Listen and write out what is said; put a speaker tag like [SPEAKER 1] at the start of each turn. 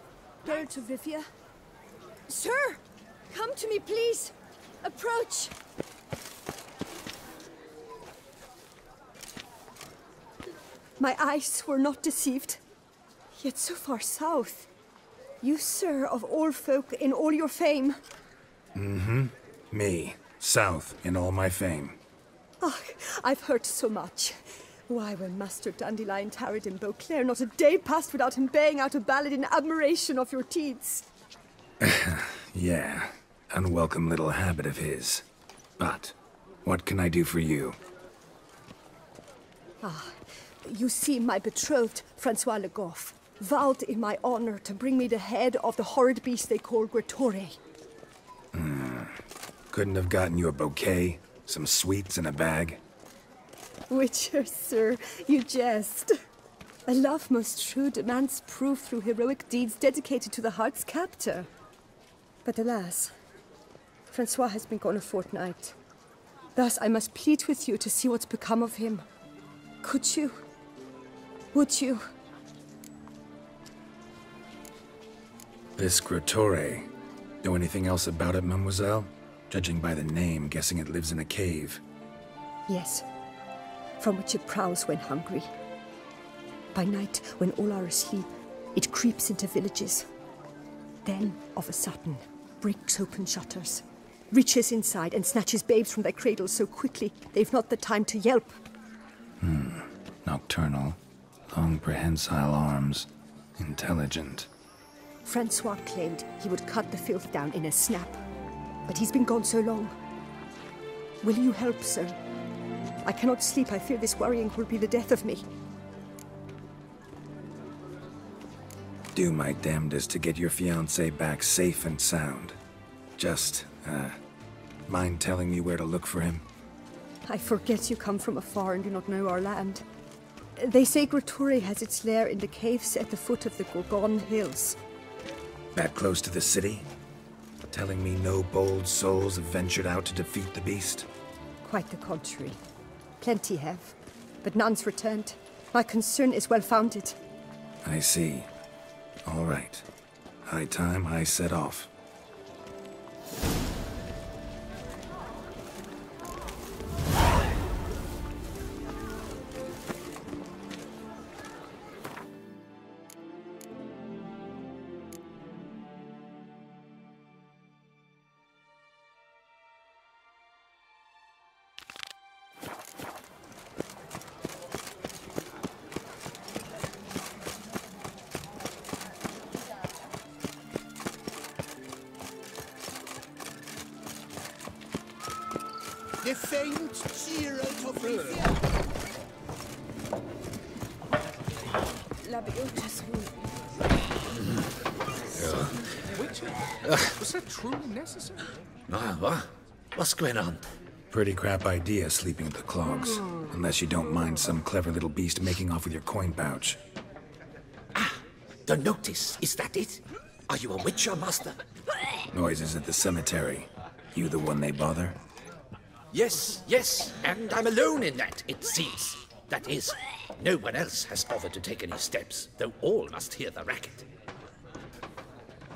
[SPEAKER 1] Geralt of Rivia? Sir! Come to me, please! Approach! My eyes were not deceived. Yet so far south. You, sir, of all folk in all your fame.
[SPEAKER 2] Mm-hmm. Me, south in all my fame.
[SPEAKER 1] Oh, I've heard so much. Why, when Master Dandelion tarried in Beauclair, not a day passed without him baying out a ballad in admiration of your deeds.
[SPEAKER 2] yeah, unwelcome little habit of his. But, what can I do for you?
[SPEAKER 1] Ah, you see, my betrothed, Francois Le Goff, vowed in my honor to bring me the head of the horrid beast they call Grottore.
[SPEAKER 2] Hmm. Couldn't have gotten you a bouquet, some sweets in a bag?
[SPEAKER 1] Witcher, sir, you jest. A love most true demands proof through heroic deeds dedicated to the heart's captor. But alas, Francois has been gone a fortnight. Thus I must plead with you to see what's become of him. Could you? Would you?
[SPEAKER 2] This Grottore. Know anything else about it, mademoiselle? Judging by the name, guessing it lives in a cave.
[SPEAKER 1] Yes. From which it prowls when hungry. By night, when all are asleep, it creeps into villages. Then, of a sudden, breaks open shutters, reaches inside and snatches babes from their cradles so quickly they've not the time to yelp.
[SPEAKER 2] Hmm. Nocturnal. Long prehensile arms. Intelligent.
[SPEAKER 1] Francois claimed he would cut the filth down in a snap. But he's been gone so long. Will you help, sir? I cannot sleep. I fear this worrying will be the death of me.
[SPEAKER 2] Do my damnedest to get your fiancé back safe and sound. Just, uh, mind telling me where to look for him?
[SPEAKER 1] I forget you come from afar and do not know our land. They say Grottore has its lair in the caves at the foot of the Gorgon Hills.
[SPEAKER 2] That close to the city? Telling me no bold souls have ventured out to defeat the beast?
[SPEAKER 1] Quite the contrary. Plenty have, but none's returned. My concern is well founded.
[SPEAKER 2] I see. All right. High time I set off.
[SPEAKER 3] Necessary?
[SPEAKER 4] Ah, what? What's going on?
[SPEAKER 2] Pretty crap idea sleeping at the clogs. Unless you don't mind some clever little beast making off with your coin pouch.
[SPEAKER 4] Ah, the notice, is that it? Are you a witcher, master?
[SPEAKER 2] Noises at the cemetery. You the one they bother?
[SPEAKER 4] Yes, yes, and I'm alone in that, it seems. That is, no one else has bothered to take any steps, though all must hear the racket.